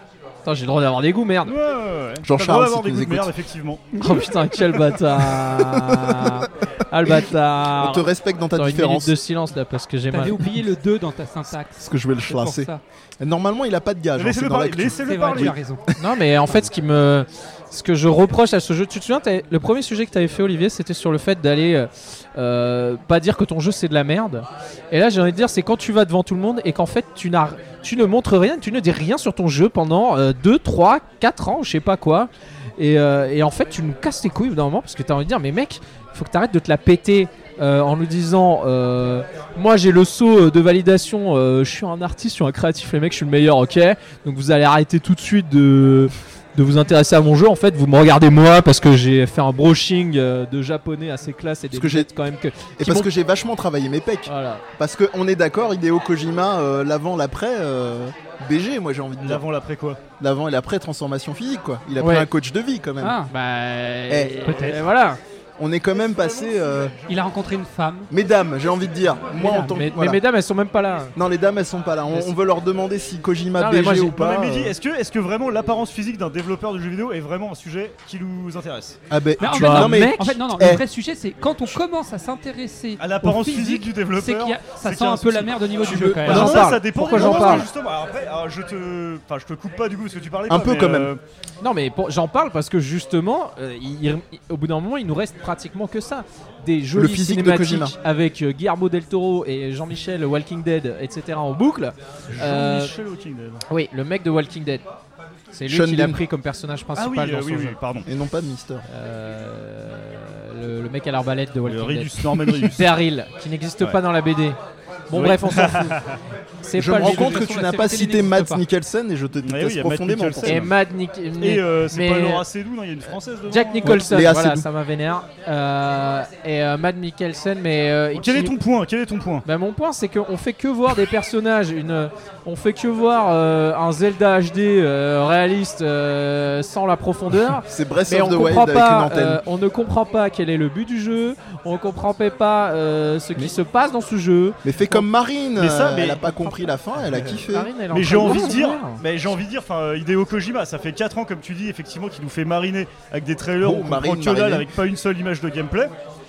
Attends, j'ai le droit d'avoir des goûts, merde. Ouais, ouais, ouais. Jean-Charles, T'as le droit d'avoir si des tu goûts nous de merde, effectivement. Oh putain, quel bâtard Ah le bâtard On te respecte dans ta Attends, une minute différence. de silence là parce que j'ai T'avais mal. oublié le 2 dans ta syntaxe. Parce que je vais le C'est pour chlasser. ça. Normalement, il a pas de gage. hein, c'est Laissez-le dans parler, l'actu. C'est laissez-le vrai, tu parler. as raison. Non mais en fait ce qui me ce que je reproche à ce jeu, tu te souviens t'avais- le premier sujet que t'avais fait Olivier, c'était sur le fait d'aller euh, euh, pas dire que ton jeu c'est de la merde. Et là j'ai envie de dire c'est quand tu vas devant tout le monde et qu'en fait tu n'as tu ne montres rien, tu ne dis rien sur ton jeu pendant euh, 2 3 4 ans, je sais pas quoi. Et, euh, et en fait, tu nous casses les couilles au bout d'un moment parce que t'as envie de dire, mais mec, faut que t'arrêtes de te la péter euh, en nous disant, euh, moi j'ai le saut euh, de validation, euh, je suis un artiste, je suis un créatif, les mecs, je suis le meilleur, ok. Donc vous allez arrêter tout de suite de, de vous intéresser à mon jeu. En fait, vous me regardez moi parce que j'ai fait un broching euh, de japonais assez classe et des Parce que j'ai- lunettes quand même que. Et qui parce montrent- que j'ai vachement travaillé mes pecs. Voilà. Parce que on est d'accord, Hideo Kojima, euh, l'avant, l'après, euh, BG, moi j'ai envie de dire. L'avant, l'après quoi L'avant et l'après transformation physique, quoi. Il a Ouais. pris un coach de vie quand même. Ah, Bah. Eh. Peut-être. et Voilà. On est quand même passé. euh, il a rencontré une femme. Mesdames, j'ai envie de dire. Moi en tant que. Mais, voilà. mais mesdames, elles sont même pas là. Non, les dames, elles sont pas là. On, Mais c'est- on veut leur demander si Kojima Non, mais BG moi, j'ai- ou Non, pas. mais Mehdi, euh, est-ce que, est-ce que vraiment l'apparence physique d'un développeur de jeux vidéo est vraiment un sujet qui nous intéresse Ah, ben. Mais en, tu- fait, vas- non, mais- mec, en fait, non, non, Eh. le vrai sujet, c'est quand on commence à s'intéresser À l'apparence au physique, du c'est qu'il développeur y a- c'est ça sent qu'il y a un peu la souci. merde au niveau du Tu jeu veux- quand même. j'en Non, Bah, ça, parle. ça dépend. Pourquoi des j'en moments, parle justement. Alors après, alors Enfin, je te, enfin, je te coupe pas du coup parce que tu parlais. Un pas, peu mais, quand même. euh, Non, mais pour- j'en parle parce que justement, euh, il- il- il- au bout d'un moment, il nous reste pratiquement que ça. Des jolies physique de cinématiques Kojima. avec euh, Guillermo del Toro et Jean-Michel Walking Dead, etc. en boucle. Euh, Jean-Michel Walking Dead. Oui, le mec de Walking Dead. C'est lui Sean qui l'a Bean. pris comme personnage principal Ah oui, dans euh, son oui, jeu. Euh, oui, pardon. Et non pas de Mister. le, le mec à l'arbalète de Walking Le Ridus, Dead. Norman Ridus. Daryl, qui n'existe pas dans la BD. Bon, Oui. bref, on s'en fout. C'est Je pas me le rends sujet. compte que tu n'as pas cité Matt Nicholson et je te oui, il déteste y a Matt profondément. pour ça. Nicholson. Et Mad Nick. Et euh, c'est pas mais- Laura Seydoux, non, il y a une française. Dedans, Jack Nicholson, Léa voilà, Seydoux. ça m'a vénère. Euh, et euh, Matt Mikkelsen, mais. euh, Quel qui- est ton point Quel est ton point Bah, mon point, c'est qu'on fait que voir des personnages, une, on fait que voir euh, un Zelda HD euh, réaliste euh, sans la profondeur. C'est Breath Mais of on, the Wild comprend avec une pas, antenne. euh, on ne comprend pas quel est le but du jeu, on ne comprend pas euh, ce qui se passe dans ce jeu. Mais fais comme Marine Mais ça, euh, mais- Elle a pas compris la fin, elle a kiffé. Marine, elle est en Mais train j'ai de envie de mourir. dire, mais j'ai envie de dire, enfin, euh, Hideo Kojima, ça fait 4 ans, comme tu dis, effectivement, qu'il nous fait mariner avec des trailers Bon, où on marine, comprend que dalle mariner. avec pas une seule image de gameplay.